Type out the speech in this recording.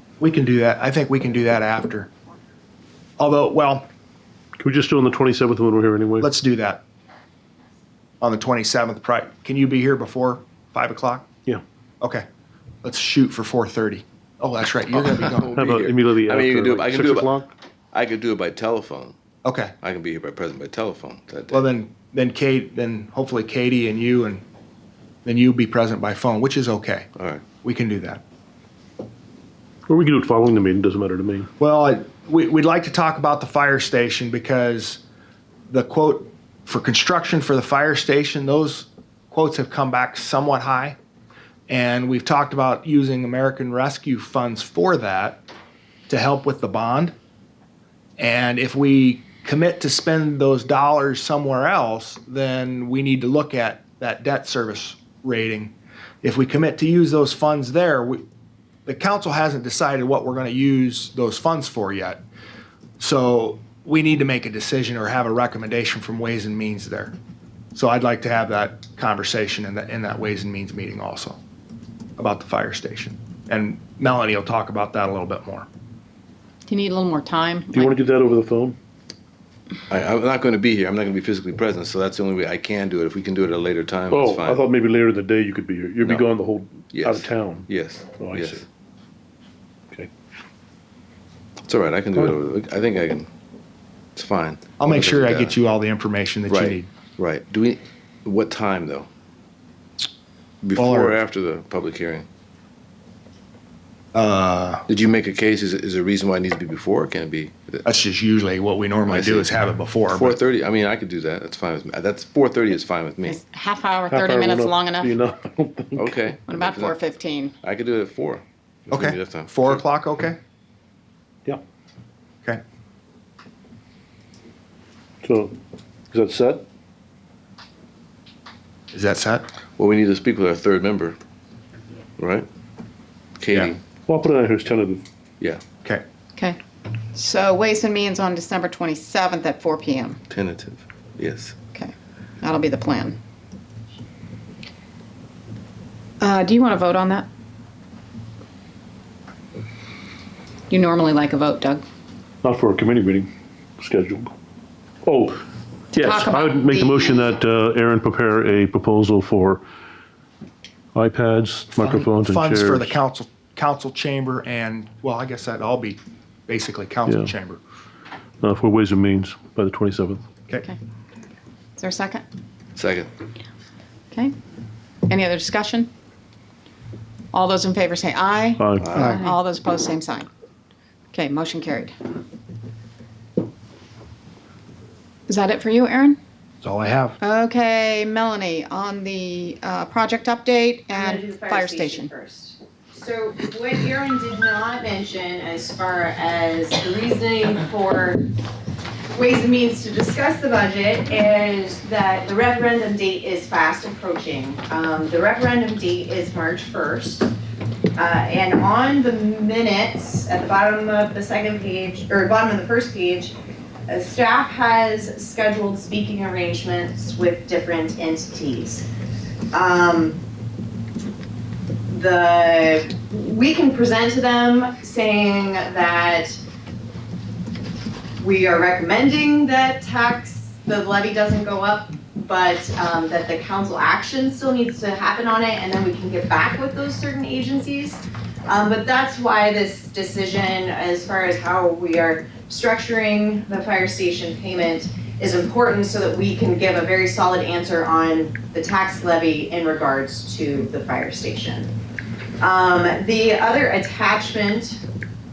We can do that. I think we can do that after. Although, well, Can we just do it on the 27th when we're here anyway? let's do that. On the 27th, pri- can you be here before 5 o'clock? Yeah. Okay, let's shoot for 4:30. Oh, that's right, you're gonna be gone. How about here. immediately I after? mean, you can do it- like I can six do it by- o'clock? I could do it by telephone. Okay, I can be here by present by telephone that day. well then, then Kate, then hopefully Katie and you and then you be present by phone, which is okay. All right. We can do that. Or we can do it following the meeting, doesn't matter to me. Well, I- we, we'd like to talk about the fire station because the quote for construction for the fire station, those quotes have come back somewhat high. And we've talked about using American Rescue funds for that to help with the bond. And if we commit to spend those dollars somewhere else, then we need to look at that debt service rating. If we commit to use those funds there, we, the council hasn't decided what we're going to use those funds for yet. So we need to make a decision or have a recommendation from Ways and Means there. So I'd like to have that conversation in that, in that Ways and Means meeting also about the fire station. And Melanie will talk about that a little bit more. Do you need a little more time? Do you want to do that over the phone? I, I'm not going to be here. I'm not going to be physically present, so that's the only way I can do it. If we can do it at a later time, Oh, it's fine. I thought maybe later in the day you could be here. You'd be No. gone the whole, Yes. out of town. Yes. Oh, I yes. see. Okay. It's all right. I can do it. Over, I think I can. It's fine. I'll make sure I get you. you all the information that you Right. need. Right. Do we? What time though? Before or Or- after the public hearing? Uh. Did you make a case? Is, is there a reason why it needs to be before? Or can it be? That's just usually what we normally I do see. is have it before. Four but- thirty. I mean, I could do that. That's fine with me. That's four thirty is fine with me. Is half hour, Half 30 hour minutes went up, long enough? You know, I don't think- Okay. What about Is that- 4:15? I could do it at four. If we need Okay, enough time. four Sure. o'clock, okay? yeah. Okay. So, is that set? Is that set? Well, we need to speak with our third member, right? Katie. Well, I'll put it on here as tentative. Yeah. Okay. Okay. So Ways and Means on December 27th at 4 PM. Tentative. Yes. Okay. That'll be the plan. Uh, do you want to vote on that? You normally like a vote, Doug. Not for a committee meeting scheduled. Oh, yes, talk I would about make the the- motion that uh, Aaron prepare a proposal for iPads, microphones, and chairs. Funds for the council, council chamber and, well, I guess that'd all be basically council Yeah. chamber. uh, For Ways and Means by the 27th. Okay. Okay. Is there a second? Second. Okay. Any other discussion? All those in favor say aye. Aye. All those opposed, same sign. Okay, motion carried. Is that it for you, Aaron? That's all I have. Okay, Melanie, on the uh, project update I'm gonna do and the fire station. first. So what Aaron did not mention as far as the reasoning for Ways and Means to discuss the budget is that the referendum date is fast approaching. Um, the referendum date is March first. Uh, and on the minutes, at the bottom of the second page, or bottom of the first page, uh, staff has scheduled speaking arrangements with different entities. Um, the, we can present to them saying that we are recommending that tax, the levy doesn't go up, but um, that the council action still needs to happen on it, and then we can get back with those certain agencies. Um, But that's why this decision, as far as how we are structuring the fire station payment, is important so that we can give a very solid answer on the tax levy in regards to the fire station. Um, the other attachment